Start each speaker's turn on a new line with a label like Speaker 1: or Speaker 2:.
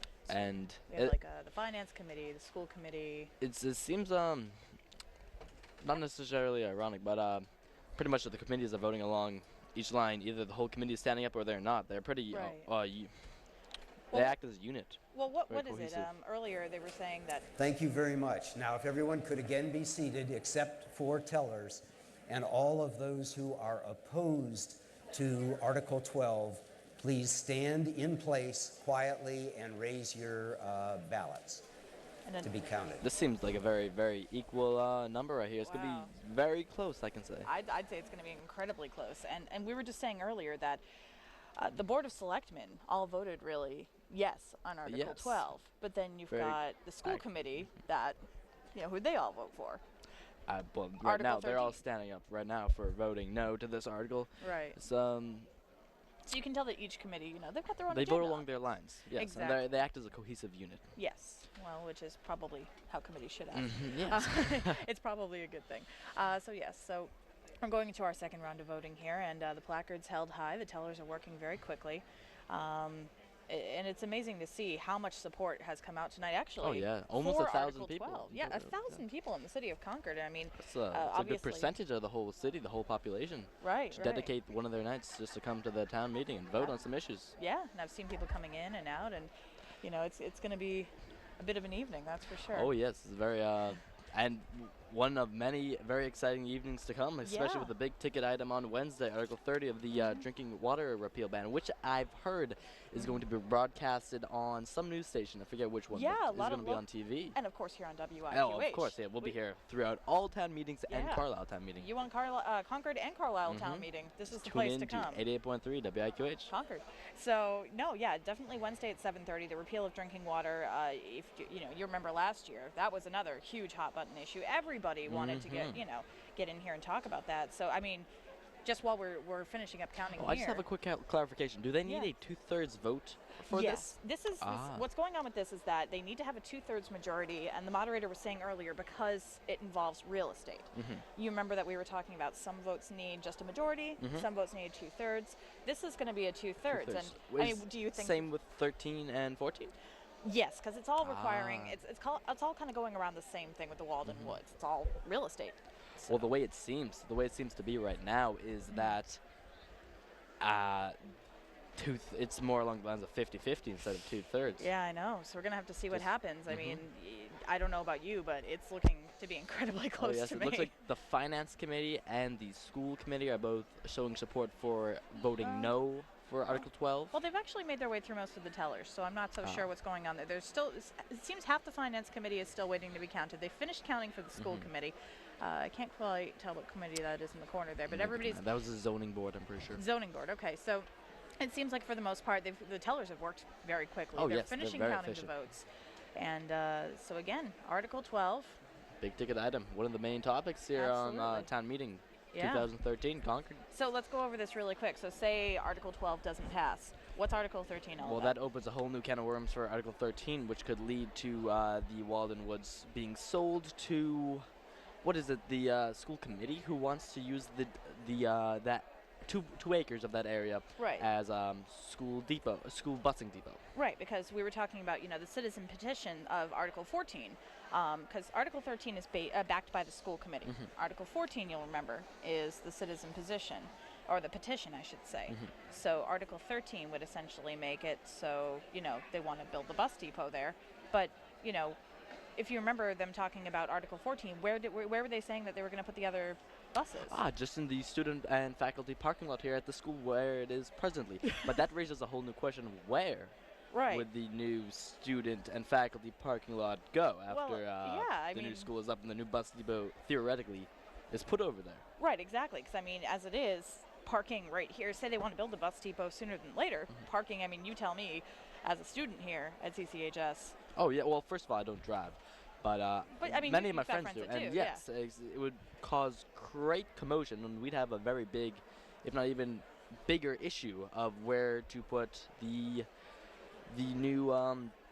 Speaker 1: and
Speaker 2: We have
Speaker 1: it,
Speaker 2: like uh, the finance committee, the school committee.
Speaker 1: it's, it seems um, not necessarily ironic, but uh, pretty much the committees are voting along each line. Either the whole committee is standing up or they're not. They're pretty.
Speaker 2: Right.
Speaker 1: Uh, uh, you,
Speaker 2: Well-
Speaker 1: they act as a unit.
Speaker 2: Well, what
Speaker 1: Very
Speaker 2: what is it?
Speaker 1: cohesive.
Speaker 2: Um, earlier they were saying that
Speaker 3: Thank you very much. Now, if everyone could again be seated except for tellers and all of those who are opposed to Article 12, please stand in place quietly and raise your uh, ballots
Speaker 2: and then
Speaker 3: to be counted.
Speaker 1: This seems like a very, very equal uh, number right here. It's
Speaker 2: Wow.
Speaker 1: gonna be very close, I can say.
Speaker 2: I'd, I'd say it's going to be incredibly close. And and we were just saying earlier that uh, the board of selectmen all voted really yes on Article
Speaker 1: Yes.
Speaker 2: 12, but then you've
Speaker 1: Very
Speaker 2: got the school
Speaker 1: ac-
Speaker 2: committee that you know who they all vote for.
Speaker 1: Uh, but right
Speaker 2: Article
Speaker 1: now, they're all
Speaker 2: 13.
Speaker 1: standing up right now for voting no to this article.
Speaker 2: Right.
Speaker 1: It's, um,
Speaker 2: So you can tell that each committee, you know, they've got their own.
Speaker 1: they vote
Speaker 2: agenda.
Speaker 1: along their lines. Yes, and
Speaker 2: Exactly.
Speaker 1: they're- they act as a cohesive unit.
Speaker 2: Yes, well, which is probably how committees should act.
Speaker 1: Mm-hmm, yes.
Speaker 2: it's probably a good thing. Uh, so yes, so we're going into our second round of voting here, and uh, the placards held high. The tellers are working very quickly, um, a- and it's amazing to see how much support has come out tonight. Actually,
Speaker 1: Oh, yeah. Almost
Speaker 2: for
Speaker 1: a thousand
Speaker 2: Article
Speaker 1: people.
Speaker 2: 12. Yeah,
Speaker 1: Yeah.
Speaker 2: a thousand people in the city of Concord. I mean,
Speaker 1: It's a,
Speaker 2: uh,
Speaker 1: it's a good
Speaker 2: obviously-
Speaker 1: percentage of the whole city, the whole population.
Speaker 2: Right,
Speaker 1: Just
Speaker 2: right.
Speaker 1: dedicate one of their nights just to come to the town meeting and vote on some issues.
Speaker 2: Yeah, and I've seen people coming in and out, and you know, it's it's going to be a bit of an evening, that's for sure.
Speaker 1: Oh yes, it's very uh, and w- one of many very exciting evenings to come, especially
Speaker 2: Yeah. Mm-hmm.
Speaker 1: with the big ticket item on Wednesday, Article 30 of the uh, drinking water repeal ban, which I've heard is going to be broadcasted on some news station. I forget which one.
Speaker 2: Yeah,
Speaker 1: but
Speaker 2: a
Speaker 1: it's
Speaker 2: lot
Speaker 1: going
Speaker 2: of
Speaker 1: to be
Speaker 2: lo-
Speaker 1: on TV.
Speaker 2: And of course, here on WIQH.
Speaker 1: Oh, of course, yeah, we'll be
Speaker 2: we-
Speaker 1: here throughout all town meetings and
Speaker 2: Yeah.
Speaker 1: Carlisle town meeting.
Speaker 2: You want Carli- uh, Concord and Carlisle town meeting? This is the
Speaker 1: Mm-hmm. Tune
Speaker 2: place
Speaker 1: in
Speaker 2: to come.
Speaker 1: 88.3 WIQH.
Speaker 2: Concord. So no, yeah, definitely Wednesday at 7:30. The repeal of drinking water. Uh, if you, you know, you remember last year, that was another huge hot button issue. Everybody wanted to
Speaker 1: Mm-hmm.
Speaker 2: get you know get in here and talk about that. So I mean, just while we're, we're finishing up counting
Speaker 1: Oh,
Speaker 2: here.
Speaker 1: I just have a quick cal- clarification. Do they need
Speaker 2: Yeah.
Speaker 1: a two-thirds vote for
Speaker 2: yes,
Speaker 1: this?
Speaker 2: this, is this-
Speaker 1: Ah.
Speaker 2: what's going on with this is that they need to have a two-thirds majority, and the moderator was saying earlier because it involves real estate.
Speaker 1: Mm-hmm.
Speaker 2: You remember that we were talking about some votes need just a majority, some votes need two-thirds. This is going to be a two-thirds,
Speaker 1: Mm-hmm. Two-thirds.
Speaker 2: and I mean,
Speaker 1: Is
Speaker 2: do you think
Speaker 1: same with 13 and 14?
Speaker 2: Yes, because it's all requiring
Speaker 1: Ah.
Speaker 2: it's it's, call, it's all kind of going around the same thing with the Walden
Speaker 1: Mm-hmm.
Speaker 2: Woods. It's all real estate.
Speaker 1: Well, the way it seems, the way it seems to be right now is
Speaker 2: Mm-hmm.
Speaker 1: that uh, two th- it's more along the lines of 50-50 instead of two-thirds.
Speaker 2: Yeah, I know. So we're gonna have to see what
Speaker 1: Just-
Speaker 2: happens.
Speaker 1: Mm-hmm.
Speaker 2: I mean, y- I don't know about you, but it's looking to be incredibly
Speaker 1: Oh,
Speaker 2: close
Speaker 1: yes,
Speaker 2: to
Speaker 1: it
Speaker 2: me.
Speaker 1: looks like the finance committee and the school committee are both showing support for voting no for Article 12.
Speaker 2: Uh-huh. well, they've actually made their way through most of the tellers, so I'm not so
Speaker 1: Oh.
Speaker 2: sure what's going on there. There's still it seems half the finance committee is still waiting to be counted. They finished counting for the school
Speaker 1: Mm-hmm.
Speaker 2: committee. Uh, I can't quite tell what committee that is in the corner there, but everybody's Mm-hmm.
Speaker 1: that was the zoning board, I'm pretty sure.
Speaker 2: Zoning board. Okay, so it seems like for the most part, they've, the tellers have worked very quickly.
Speaker 1: Oh,
Speaker 2: they're
Speaker 1: yes, they're
Speaker 2: finishing
Speaker 1: very
Speaker 2: counting
Speaker 1: efficient.
Speaker 2: the votes, and uh, so again, Article 12.
Speaker 1: Big ticket item, one of the main topics here on uh,
Speaker 2: Absolutely.
Speaker 1: town meeting
Speaker 2: Yeah.
Speaker 1: 2013 Concord.
Speaker 2: So let's go over this really quick. So say Article 12 doesn't pass. What's Article 13 all
Speaker 1: Well,
Speaker 2: about?
Speaker 1: that opens a whole new can of worms for Article 13, which could lead to uh, the Walden Woods being sold to, what is it, the uh, school committee who wants to use the the uh, that two two acres of that area
Speaker 2: Right.
Speaker 1: as um, school depot, a school busing depot.
Speaker 2: Right, because we were talking about you know the citizen petition of Article 14, because Article 13 is ba- uh, backed by the school committee. Article 14, you'll remember, is the citizen position, or the petition, I should say. So Article 13 would essentially make it so you know they want to build the bus depot there, but you know if you remember them talking about Article 14, where did where, where were they saying that they were going to put the other buses?
Speaker 1: Ah, just in the student and faculty parking lot here at the school where it is presently. but that raises a whole new question: Where
Speaker 2: right.
Speaker 1: would the new student and faculty parking lot go after uh,
Speaker 2: yeah, I
Speaker 1: the new
Speaker 2: mean- school
Speaker 1: school is up and the new bus depot theoretically is put over there?
Speaker 2: Right, exactly. Because I mean, as it is, parking right here. Say they want to build a bus depot sooner than later. Parking. I mean, you tell me, as a student here at CCHS.
Speaker 1: Oh yeah. Well, first of all, I don't drive, but, uh,
Speaker 2: But, I mean,
Speaker 1: many
Speaker 2: you-
Speaker 1: of my
Speaker 2: you've got
Speaker 1: friends, do,
Speaker 2: friends that
Speaker 1: and
Speaker 2: do, yeah.
Speaker 1: yes, it's- it would cause great commotion, and we'd have a very big, if not even bigger, issue of where to put the the new um,